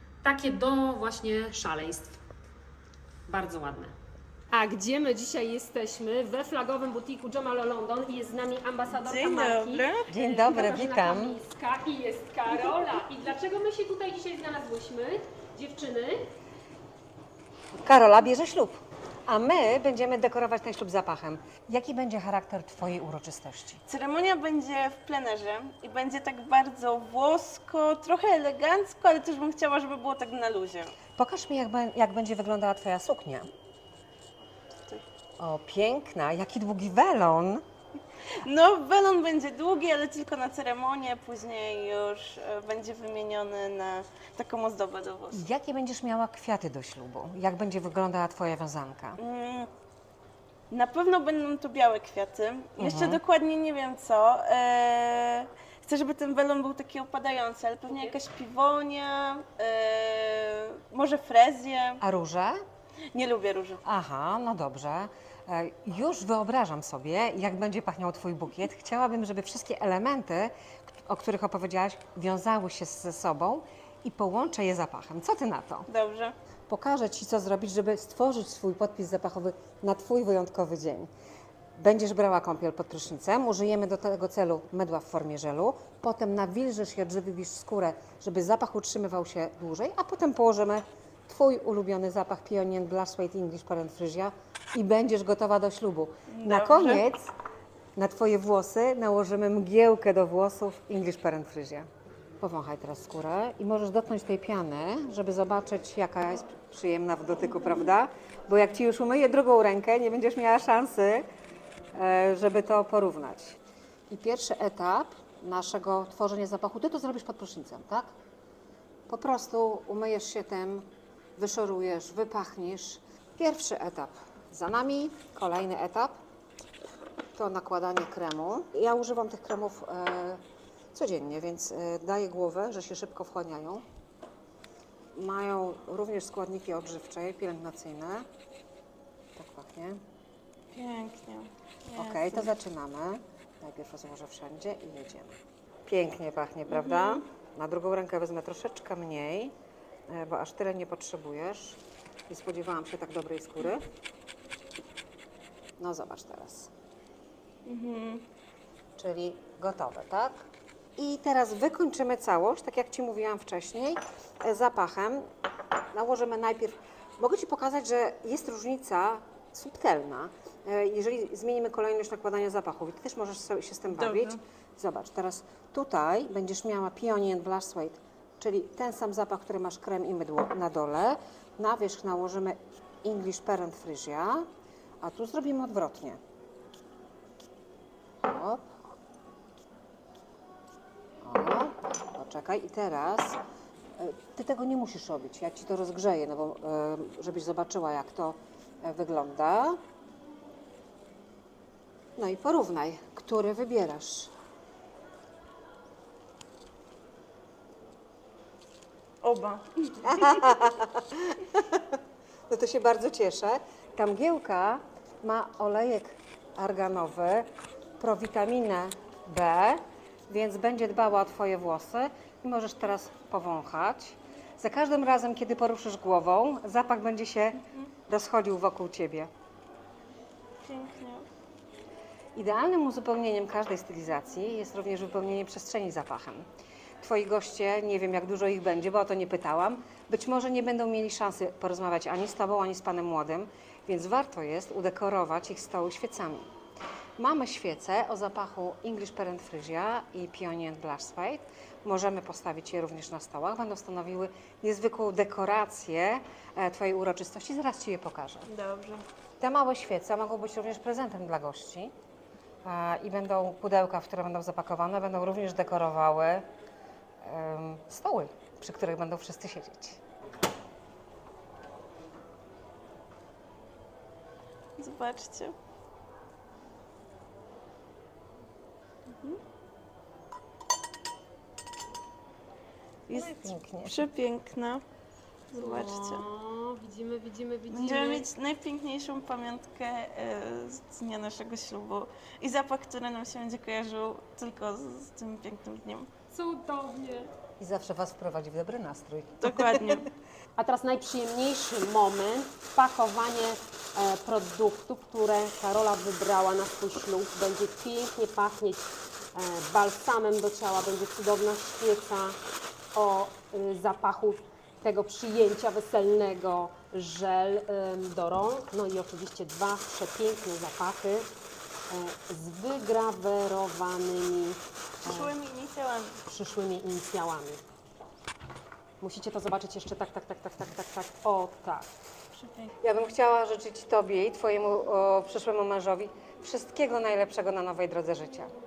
Takie do właśnie szaleństw. Bardzo ładne. A gdzie my dzisiaj jesteśmy? We flagowym butiku Jamalo London i jest z nami ambasadorka Dzień marki. dobry. Dzień dobry, Katarzyna witam. Kamińska I jest Karola. I dlaczego my się tutaj dzisiaj znalazłyśmy? Dziewczyny, Karola bierze ślub, a my będziemy dekorować ten ślub zapachem. Jaki będzie charakter Twojej uroczystości? Ceremonia będzie w plenerze i będzie tak bardzo włosko, trochę elegancko, ale też bym chciała, żeby było tak na luzie. Pokaż mi, jak, be- jak będzie wyglądała Twoja suknia. O, piękna, jaki długi welon. No, welon będzie długi, ale tylko na ceremonię, później już e, będzie wymieniony na taką ozdobę do włosów. Jakie będziesz miała kwiaty do ślubu? Jak będzie wyglądała Twoja wiązanka? Mm, Na pewno będą to białe kwiaty. Jeszcze Mhm. dokładnie nie wiem co. E, chcę, żeby ten welon był taki opadający, ale pewnie jakaś piwonia, e, może frezję. A róże? Nie lubię róży. Aha, no dobrze. E, Już wyobrażam sobie, jak będzie pachniał Twój bukiet. Chciałabym, żeby wszystkie elementy, o których opowiedziałaś, wiązały się ze sobą i połączę je zapachem. Co Ty na to? Dobrze. Pokażę Ci, co zrobić, żeby stworzyć swój podpis zapachowy na Twój wyjątkowy dzień. Będziesz brała kąpiel pod prysznicem, użyjemy do tego celu mydła w formie żelu, potem nawilżysz i odżywisz skórę, żeby zapach utrzymywał się dłużej, a potem położymy Twój ulubiony zapach Pioneer Blush Suede English Parent Fryzia i będziesz gotowa do ślubu. Na Dobrze. koniec na Twoje włosy nałożymy mgiełkę do włosów English Parent Fryzia. Powąchaj teraz skórę i możesz dotknąć tej piany, żeby zobaczyć, jaka jest przyjemna w dotyku, prawda? Bo jak Ci już umyję drugą rękę, nie będziesz miała szansy, e, żeby to porównać. I pierwszy etap naszego tworzenia zapachu, Ty to zrobisz pod prysznicem, tak? Po prostu umyjesz się tym, wyszorujesz, wypachnisz. Pierwszy etap za nami, kolejny etap to nakładanie kremu. Ja używam tych kremów e, codziennie, więc e, daję głowę, że się szybko wchłaniają. Mają również składniki odżywcze i pielęgnacyjne. Tak pachnie. Pięknie. Ok, to zaczynamy. Najpierw rozłożę wszędzie i jedziemy. Pięknie pachnie, prawda? Na drugą rękę wezmę troszeczkę mniej, e, bo aż tyle nie potrzebujesz. Nie spodziewałam się tak dobrej skóry. No zobacz teraz. Czyli gotowe, tak? I teraz wykończymy całość, tak jak Ci mówiłam wcześniej, e, zapachem. Nałożymy najpierw. Mogę Ci pokazać, że jest różnica subtelna, e, jeżeli zmienimy kolejność nakładania zapachów. I Ty też możesz sobie się z tym bawić. Dobrze. Zobacz, teraz tutaj będziesz miała Peony and Blush Suede, czyli ten sam zapach, który masz krem i mydło na dole. Na wierzch nałożymy English Parent Frysia, a tu zrobimy odwrotnie. Hop. O, poczekaj i teraz e, ty tego nie musisz robić. Ja ci to rozgrzeję, no bo e, żebyś zobaczyła jak to e, wygląda. No i porównaj, który wybierasz. Oba. No to się bardzo cieszę. Ta mgiełka ma olejek arganowy, prowitaminę B, więc będzie dbała o Twoje włosy i możesz teraz powąchać. Za każdym razem, kiedy poruszysz głową, zapach będzie się rozchodził wokół Ciebie. Pięknie. Idealnym uzupełnieniem każdej stylizacji jest również wypełnienie przestrzeni zapachem. Twoi goście, nie wiem jak dużo ich będzie, bo o to nie pytałam, być może nie będą mieli szansy porozmawiać ani z Tobą, ani z Panem Młodym, więc warto jest udekorować ich stoły świecami. Mamy świece o zapachu English Parent Fryzia i Peony Blush Suede. Możemy postawić je również na stołach. Będą stanowiły niezwykłą dekorację e, Twojej uroczystości. Zaraz Ci je pokażę. Dobrze. Te małe świece mogą być również prezentem dla gości a, i będą pudełka, w które będą zapakowane, będą również dekorowały stoły, przy których będą wszyscy siedzieć. Zobaczcie. Jest Pięknie. przepiękna. Zobaczcie. O, widzimy, widzimy, widzimy. Będziemy mieć najpiękniejszą pamiątkę e, z dnia naszego ślubu i zapach, który nam się będzie kojarzył tylko z, z tym pięknym dniem. Cudownie. I zawsze Was wprowadzi w dobry nastrój. Dokładnie. A teraz najprzyjemniejszy moment, pakowanie e, produktów, które Karola wybrała na swój ślub. Będzie pięknie pachnieć e, balsamem do ciała, będzie cudowna świeca o y, zapachu tego przyjęcia weselnego, żel y, do rąk, no i oczywiście dwa przepiękne zapachy z wygrawerowanymi Przyszłymi inicjałami. przyszłymi inicjałami. Musicie to zobaczyć jeszcze tak, tak, tak, tak, tak, tak, tak. O tak. Przepięknie. Ja bym chciała życzyć Tobie i Twojemu o, przyszłemu mężowi wszystkiego najlepszego na nowej drodze życia.